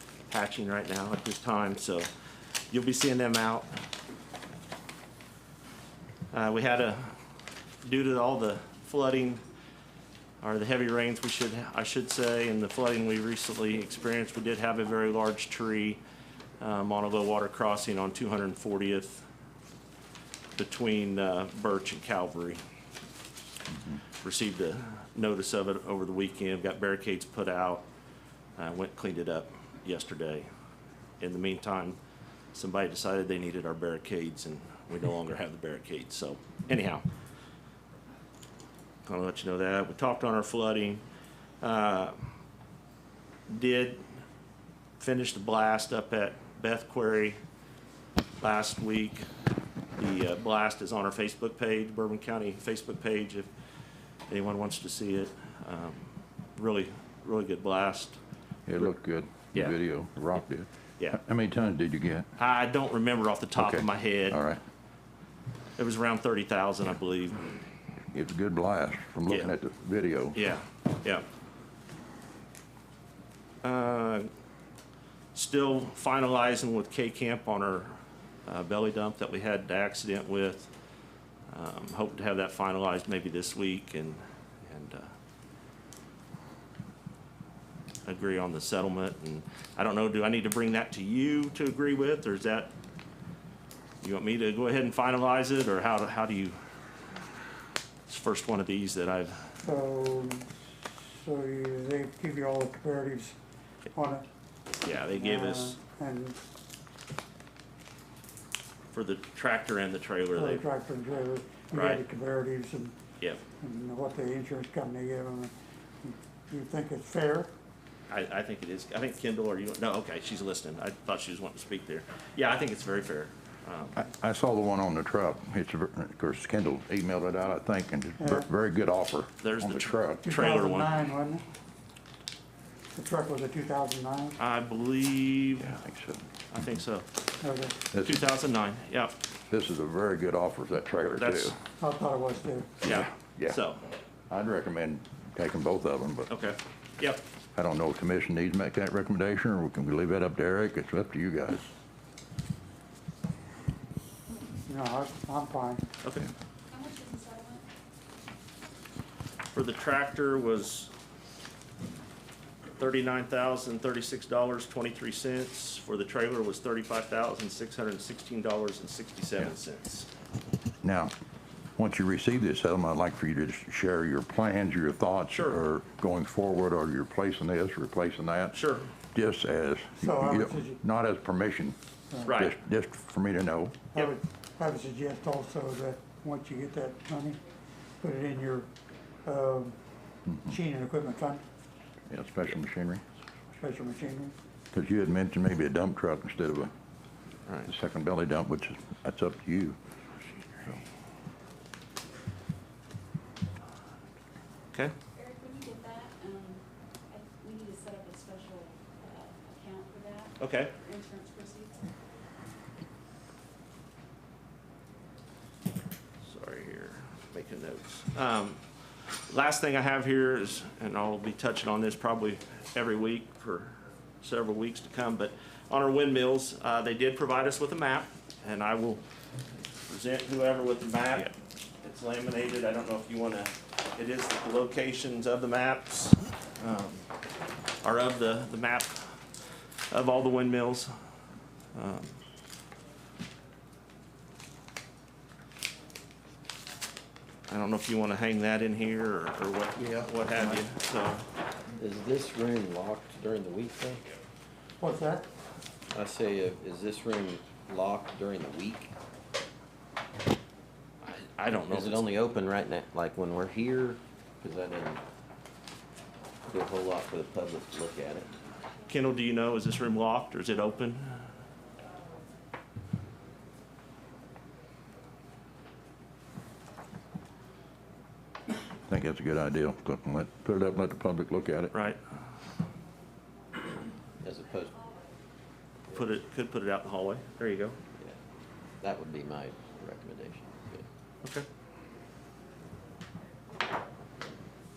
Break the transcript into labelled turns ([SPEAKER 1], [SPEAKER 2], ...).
[SPEAKER 1] patching right now at this time, so you'll be seeing them out. Uh, we had a, due to all the flooding, or the heavy rains, we should, I should say, and the flooding we recently experienced, we did have a very large tree um, on a low water crossing on 240th between uh, Birch and Calvary. Received a notice of it over the weekend, got barricades put out, I went and cleaned it up yesterday. In the meantime, somebody decided they needed our barricades, and we no longer have the barricades, so anyhow. I'll let you know that. We talked on our flooding. Uh, Did finish the blast up at Beth Quarry last week. The uh, blast is on our Facebook page, Bourbon County Facebook page, if anyone wants to see it. Um, Really, really good blast.
[SPEAKER 2] It looked good. The
[SPEAKER 1] Yeah.
[SPEAKER 2] Video, rocked it.
[SPEAKER 1] Yeah.
[SPEAKER 2] How many tons did you get?
[SPEAKER 1] I don't remember off the top of
[SPEAKER 2] Okay.
[SPEAKER 1] my head.
[SPEAKER 2] All right.
[SPEAKER 1] It was around 30,000, I believe.
[SPEAKER 2] It's a good blast from looking
[SPEAKER 1] Yeah.
[SPEAKER 2] at the video.
[SPEAKER 1] Yeah, yeah. Uh, Still finalizing with K-Camp on our uh, belly dump that we had the accident with. Um, Hope to have that finalized maybe this week and, and uh, agree on the settlement. And I don't know, do I need to bring that to you to agree with, or is that, you want me to go ahead and finalize it, or how, do- how do you? It's the first one of these that I've
[SPEAKER 3] So, so you, they give you all the comparatives on it.
[SPEAKER 1] Yeah, they gave us,
[SPEAKER 3] uh, And
[SPEAKER 1] for the tractor and the trailer,
[SPEAKER 3] the
[SPEAKER 1] they,
[SPEAKER 3] tractor and trailer, you
[SPEAKER 1] Right.
[SPEAKER 3] have the comparatives and,
[SPEAKER 1] yeah,
[SPEAKER 3] and what the insurance company gave them. You think it's fair?
[SPEAKER 1] I, I think it is, I think Kendall, or you, no, okay, she's listening, I thought she was wanting to speak there. Yeah, I think it's very fair.
[SPEAKER 2] I, I saw the one on the truck. It's, a ver- of course, Kendall emailed it out, I think, and it's ver-
[SPEAKER 3] Yeah.
[SPEAKER 2] very good offer
[SPEAKER 1] There's
[SPEAKER 2] on
[SPEAKER 1] the
[SPEAKER 2] the
[SPEAKER 1] tr-
[SPEAKER 2] truck.
[SPEAKER 1] Trailer one.
[SPEAKER 3] 2009, wasn't it? The truck was a two thousand nine,
[SPEAKER 1] I believe,
[SPEAKER 2] Yeah, I think so.
[SPEAKER 1] I think so,
[SPEAKER 3] okay,
[SPEAKER 1] two
[SPEAKER 2] This,
[SPEAKER 1] thousand nine, yeah,
[SPEAKER 2] this is a very good offer for that trailer
[SPEAKER 1] That's-
[SPEAKER 2] too.
[SPEAKER 3] I thought it was too.
[SPEAKER 1] yeah.
[SPEAKER 2] Yeah.
[SPEAKER 1] So,
[SPEAKER 2] I'd recommend taking both of them, but
[SPEAKER 1] okay, yep,
[SPEAKER 2] I don't know if commission needs to make that recommendation or we can we leave that up to Eric? It's up to you guys.
[SPEAKER 3] No, I- I'm fine.
[SPEAKER 1] okay.
[SPEAKER 4] How much is the settlement?
[SPEAKER 1] For the tractor was thirty-nine thousand, thirty-six dollars, twenty-three cents. For the trailer was thirty-five thousand, six hundred and sixteen dollars and sixty-seven cents.
[SPEAKER 2] Now, once you receive this settlement, I'd like for you to just share your plans, your thoughts.
[SPEAKER 1] Sure.
[SPEAKER 2] Or going forward, or you're replacing this, replacing that.
[SPEAKER 1] Sure,
[SPEAKER 2] Just as, you
[SPEAKER 3] So how much
[SPEAKER 2] know,
[SPEAKER 3] did you-
[SPEAKER 2] not as permission.
[SPEAKER 1] right,
[SPEAKER 2] just- Just for me to know.
[SPEAKER 3] I
[SPEAKER 1] Yep.
[SPEAKER 3] would, I would suggest also that, once you get that money, put it in your, um, machine and equipment fund,
[SPEAKER 2] Yeah, special machinery.
[SPEAKER 3] special machinery.
[SPEAKER 2] Because you had mentioned maybe a dump truck instead of a
[SPEAKER 1] right.
[SPEAKER 2] a second belly dump, which is, that's up to you.
[SPEAKER 1] Okay.
[SPEAKER 4] Eric, when you get that, um, I, we need to set up a special, uh, account for that,
[SPEAKER 1] Okay,
[SPEAKER 4] for insurance proceeds.
[SPEAKER 1] sorry here, making notes. Um, Last thing I have here is, and I'll be touching on this probably every week for several weeks to come, but on our windmills, uh, they did provide us with a map, and I will present whoever with the map. It's laminated, I don't know if you want to, it is the locations of the maps, um, or of the, the map of all the windmills. Um, I don't know if you want to hang that in here or or what,
[SPEAKER 5] Yeah.
[SPEAKER 1] what have you, so.
[SPEAKER 5] Is this room locked during the week though?
[SPEAKER 3] What's that?
[SPEAKER 5] I say, uh, is this room locked during the week?
[SPEAKER 1] I I don't know.
[SPEAKER 5] Is
[SPEAKER 1] if
[SPEAKER 5] it
[SPEAKER 1] it's-
[SPEAKER 5] only open right now, like when we're here? Cause I didn't do a whole lot for the public to look at it.
[SPEAKER 1] Kendall, do you know, is this room locked or is it open?
[SPEAKER 2] I think that's a good idea. Look, and let- Put it up, and let the public look at it.
[SPEAKER 1] Right,
[SPEAKER 5] As opposed,
[SPEAKER 1] put it, could put it out in the hallway. There you go.
[SPEAKER 5] yeah, that would be my recommendation. Good.
[SPEAKER 1] Okay.